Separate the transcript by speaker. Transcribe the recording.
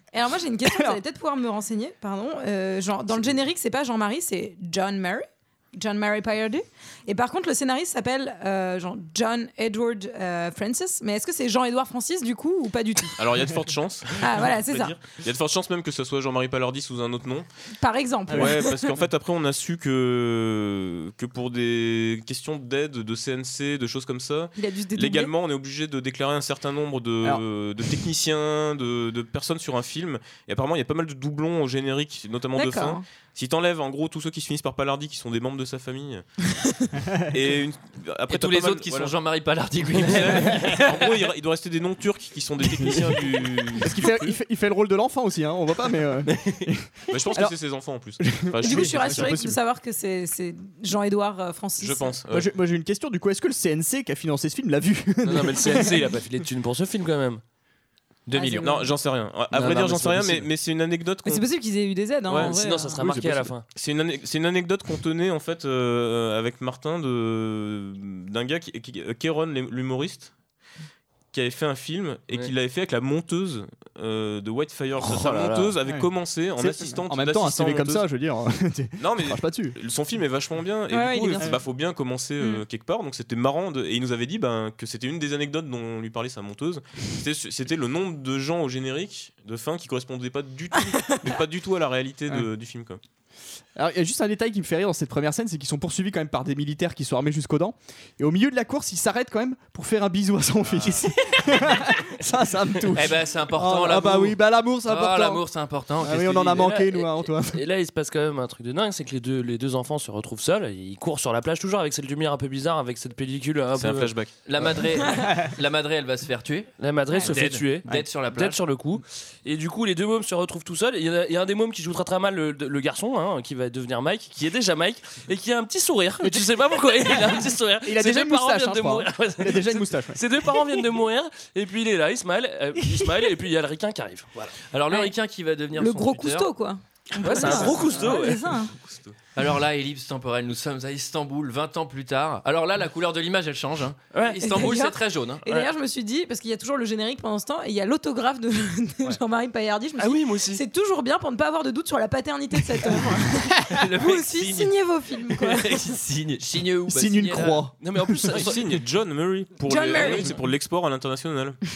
Speaker 1: et alors moi j'ai une question vous allez peut-être pouvoir me renseigner pardon Euh, genre dans le générique c'est pas Jean-Marie c'est John Mary John Mary Paillardi et par contre le scénariste s'appelle euh, genre John Edward euh, Francis mais est-ce que c'est Jean-Edouard Francis du coup ou pas du tout
Speaker 2: Alors il y a de fortes chances.
Speaker 1: Ah, voilà, c'est
Speaker 2: On peut
Speaker 1: ça.
Speaker 2: dire. Il y a de fortes chances même que ce soit Jean-Marie Palardi sous un autre nom.
Speaker 1: par exemple
Speaker 2: Ah Ouais, parce qu'en fait, après, on a su que, que pour des questions d'aide, de CNC, de choses comme ça,
Speaker 1: Il a dû se dédoubler.
Speaker 2: légalement, on est obligé de déclarer un certain nombre de,
Speaker 3: Alors-
Speaker 2: de techniciens, de, de personnes sur un film. Et apparemment, il y a pas mal de doublons au générique, notamment de
Speaker 1: D'accord.
Speaker 2: fin. Si t'enlèves, en gros, tous ceux qui se finissent par Palardi, qui sont des membres de sa famille, et une- après
Speaker 4: Et tous
Speaker 2: t'as
Speaker 4: les
Speaker 2: pas mal-
Speaker 4: autres qui
Speaker 2: voilà.
Speaker 4: sont Jean-Marie Palardi lui-même.
Speaker 2: En gros, il, il doit rester des noms turcs qui sont des techniciens du.
Speaker 3: Parce qu'il fait, il fait, il fait le rôle de l'enfant aussi, hein, on voit pas, mais. euh,
Speaker 2: Bah, je pense
Speaker 3: Alors-
Speaker 2: que c'est ses enfants en plus. Enfin,
Speaker 1: Du coup, je suis rassurée
Speaker 2: c'est
Speaker 1: de savoir que c'est c'est Jean-Édouard euh, Francis.
Speaker 2: Je pense.
Speaker 3: Moi, j'ai- Moi j'ai une question, du coup, est-ce que le CNC qui a financé ce film l'a vu
Speaker 5: Non, non, mais le CNC, il a pas filé de thunes pour ce film quand même.
Speaker 3: Ah,
Speaker 4: 2
Speaker 1: millions.
Speaker 4: millions.
Speaker 2: Non, j'en sais rien. À
Speaker 5: Non,
Speaker 2: vrai
Speaker 5: non,
Speaker 2: dire,
Speaker 5: mais
Speaker 2: j'en
Speaker 5: c'est
Speaker 2: sais rien, mais,
Speaker 5: possible.
Speaker 2: mais c'est une anecdote.
Speaker 1: Mais
Speaker 2: qu'on-
Speaker 1: c'est possible qu'ils aient eu des aides. Hein,
Speaker 2: Ouais,
Speaker 1: en vrai,
Speaker 5: Sinon,
Speaker 1: euh.
Speaker 5: ça sera
Speaker 3: Oui,
Speaker 5: marqué
Speaker 3: c'est
Speaker 5: à la
Speaker 3: possible.
Speaker 5: fin.
Speaker 2: C'est une, ane- c'est une anecdote qu'on tenait en fait euh, avec Martin de d'un gars qui, qui euh, Kéron, l'humoriste qui avait fait un film et
Speaker 5: Ouais.
Speaker 2: qui l'avait fait avec la monteuse euh, de Whitefire.
Speaker 5: Oh
Speaker 2: Sa
Speaker 5: là là.
Speaker 2: monteuse avait
Speaker 3: Ouais.
Speaker 2: commencé en
Speaker 3: C'est-
Speaker 2: assistante.
Speaker 3: En même temps, un
Speaker 2: d'assistant
Speaker 3: CV comme ça,
Speaker 2: monteuse.
Speaker 3: je veux dire, hein, tu
Speaker 2: Non mais
Speaker 5: Oh,
Speaker 3: craches pas dessus.
Speaker 2: son film est vachement bien et
Speaker 1: Ouais, ouais, il
Speaker 2: du
Speaker 1: est
Speaker 2: coup
Speaker 1: bien
Speaker 2: bah,
Speaker 1: fait. Mm.
Speaker 2: faut bien commencer euh, quelque part donc c'était marrant de- et il nous avait dit ben, que c'était une des anecdotes dont on lui parlait sa monteuse c'était c'était le nombre de gens au générique de fin qui correspondait pas du tout mais pas du tout à la réalité de- du film quoi.
Speaker 3: Alors, il y a juste un détail qui me fait rire dans cette première scène, c'est qu'ils sont poursuivis quand même par des militaires qui sont armés jusqu'aux dents. Et au milieu de la course, ils s'arrêtent quand même pour faire un bisou à son fils. ça, ça me touche.
Speaker 4: Eh ben, c'est important
Speaker 3: ah, ah
Speaker 4: l'amour.
Speaker 3: bah oui, bah l'amour, c'est
Speaker 4: Ah,
Speaker 3: important.
Speaker 4: l'amour, c'est important.
Speaker 3: Ah
Speaker 4: qu'est-ce
Speaker 3: oui, on
Speaker 4: que
Speaker 3: en a
Speaker 4: tu dis
Speaker 3: manqué,
Speaker 5: Et là-
Speaker 3: nous, hein, Antoine.
Speaker 5: Et là, il se passe quand même un truc de dingue, c'est que les deux, les deux enfants se retrouvent seuls, et ils courent sur la plage toujours avec cette lumière un peu bizarre, avec cette pellicule un
Speaker 2: c'est un
Speaker 5: peu-
Speaker 2: flashback
Speaker 4: La madrée, la madrée, elle va se faire tuer.
Speaker 5: La Madrid se fait
Speaker 4: Dead.
Speaker 5: tuer.
Speaker 4: Dead sur la plage.
Speaker 5: Dead sur le coup. Et du coup, les deux mômes se retrouvent tout seuls. Il y, en a- il y a un des mômes qui joue très très mal le, le garçon, hein, qui va devenir Mike, qui est déjà Mike, et qui a un petit sourire. Mais tu sais pas pourquoi, il a un petit sourire.
Speaker 3: Il a
Speaker 5: Ses
Speaker 3: déjà
Speaker 5: deux
Speaker 3: une
Speaker 5: parents
Speaker 3: moustache,
Speaker 5: viennent
Speaker 3: hein,
Speaker 5: de
Speaker 3: je crois,
Speaker 5: mourir.
Speaker 3: Il a déjà une moustache. ouais.
Speaker 5: Ses deux parents viennent de mourir, et puis il est là, il smile, euh, il smile, et puis il y a le requin qui arrive. Voilà.
Speaker 4: Alors, le
Speaker 1: Ouais.
Speaker 4: ricain qui va devenir
Speaker 1: Le
Speaker 4: son
Speaker 1: gros
Speaker 4: tuteur.
Speaker 1: cousteau, quoi.
Speaker 5: Ouais, c'est un gros
Speaker 3: Ah,
Speaker 5: cousteau.
Speaker 1: Ouais,
Speaker 5: ouais.
Speaker 1: c'est ça. hein.
Speaker 4: Alors là, ellipse temporelle, nous sommes à Istanbul 20 ans plus tard. Alors là, la couleur de l'image, elle change. hein.
Speaker 5: Ouais.
Speaker 4: Istanbul,
Speaker 1: Et
Speaker 4: c'est
Speaker 1: d'ailleurs-
Speaker 4: très jaune. hein.
Speaker 1: Et d'ailleurs, je me suis dit, parce qu'il y a toujours le générique pendant ce temps, et il y a l'autographe de, de Jean-Marie Paillardi. Je me
Speaker 5: Ah
Speaker 1: suis
Speaker 5: oui, moi
Speaker 4: Mm.
Speaker 1: dit,
Speaker 5: aussi.
Speaker 1: c'est toujours bien pour ne pas avoir de doute sur la paternité de cette œuvre.
Speaker 4: Le
Speaker 1: Vous
Speaker 4: mec
Speaker 1: aussi,
Speaker 4: signe.
Speaker 1: signez vos films, quoi.
Speaker 4: Il signe. Signe où Bah,
Speaker 3: Signe une
Speaker 4: signez là.
Speaker 3: croix.
Speaker 5: Non mais en plus, ça-
Speaker 2: Ah, il signe John Murray pour
Speaker 1: John
Speaker 2: le-
Speaker 1: Murray.
Speaker 2: oui, c'est pour l'export à l'international.